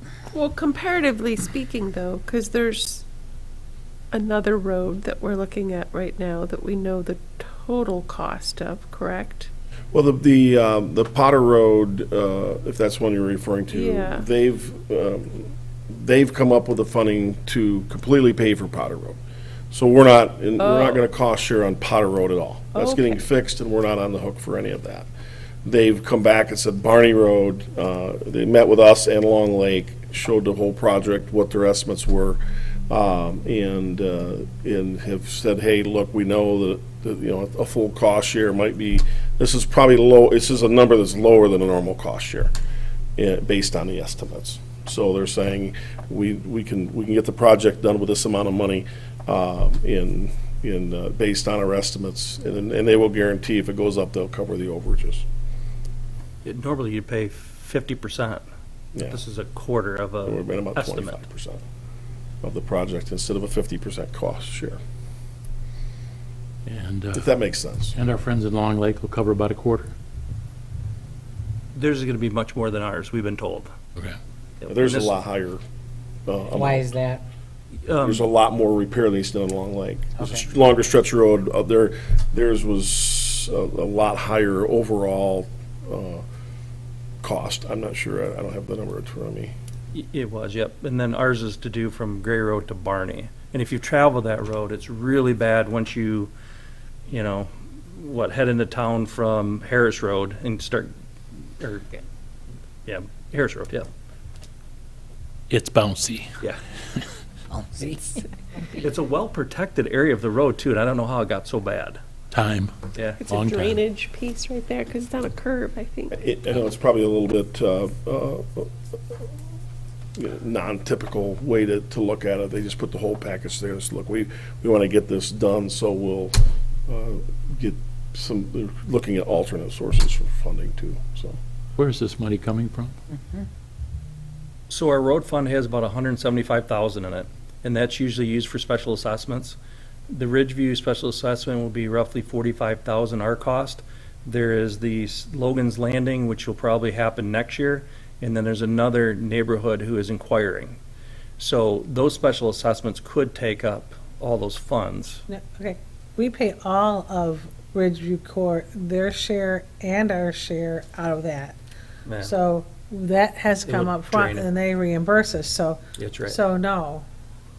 Well, comparatively speaking, though, because there's another road that we're looking at right now that we know the total cost of, correct? Well, the, the, um, the Potter Road, uh, if that's one you're referring Yeah. to, they've, um, they've come up with the funding to completely pay for Potter Road. So we're not, and we're not Oh. gonna cost share on Potter Road at all. That's getting Okay. fixed and we're not on the hook for any of that. They've come back and said Barney Road, uh, they met with us and Long Lake, showed the whole project, what their estimates were. Um, and, uh, and have said, hey, look, we know that, that, you know, a full cost share might be, this is probably low, this is a number that's lower than a normal cost share, eh, based on the estimates. So they're saying, we, we can, we can get the project done with this amount of money, uh, in, in, uh, based on our estimates, and, and they will guarantee if it goes up, they'll cover the overages. It- Normally you pay fifty percent. Yeah. This is a quarter of It would have been a about estimate. twenty-five percent of the project instead of a fifty percent cost share, And, uh, if that makes sense. and our friends in Long Lake will cover about a quarter. Theirs is gonna be much more than ours, we've been told. Okay. There's a This- lot higher. uh, why is that? um, There's a lot more repair than he's done in Long Lake. There's a Okay. str- longer stretch of road up there. Theirs was a, a lot higher overall, uh, cost. I'm not sure. I, I don't have the number in front of me. y- It was, yep. And then ours is to do from Gray Road to Barney. And if you travel that road, it's really bad once you, you know, what, head into town from Harris Road and start, or, yeah, Harris Road, yeah, It's bouncy. yeah. Oh, see? It's a well-protected area of the road too, and I don't know how it got so bad. Time. Yeah. It's a Long time. drainage piece right there, because it's on a curve, I think. It, I know it's probably a little bit, uh, uh, you know, non-typical way to, to look at it. They just put the whole package there. It's, look, we, we want to get this done, so we'll, uh, get some, they're looking at alternate sources for funding too, so. Where is this money coming from? So our road fund has about hundred and seventy-five thousand in it, and that's usually used for special assessments. The Ridgeview special assessment will be roughly forty-five thousand our cost. There is the S- Logan's Landing, which will probably happen next year, and then there's another neighborhood who is inquiring. So those special assessments could take up all those funds. No, Okay, we pay all of Ridgeview Court, their share and our share out of that. Yeah, So that has It come would up front drain it. and they reimburse us, so, That's right. so no.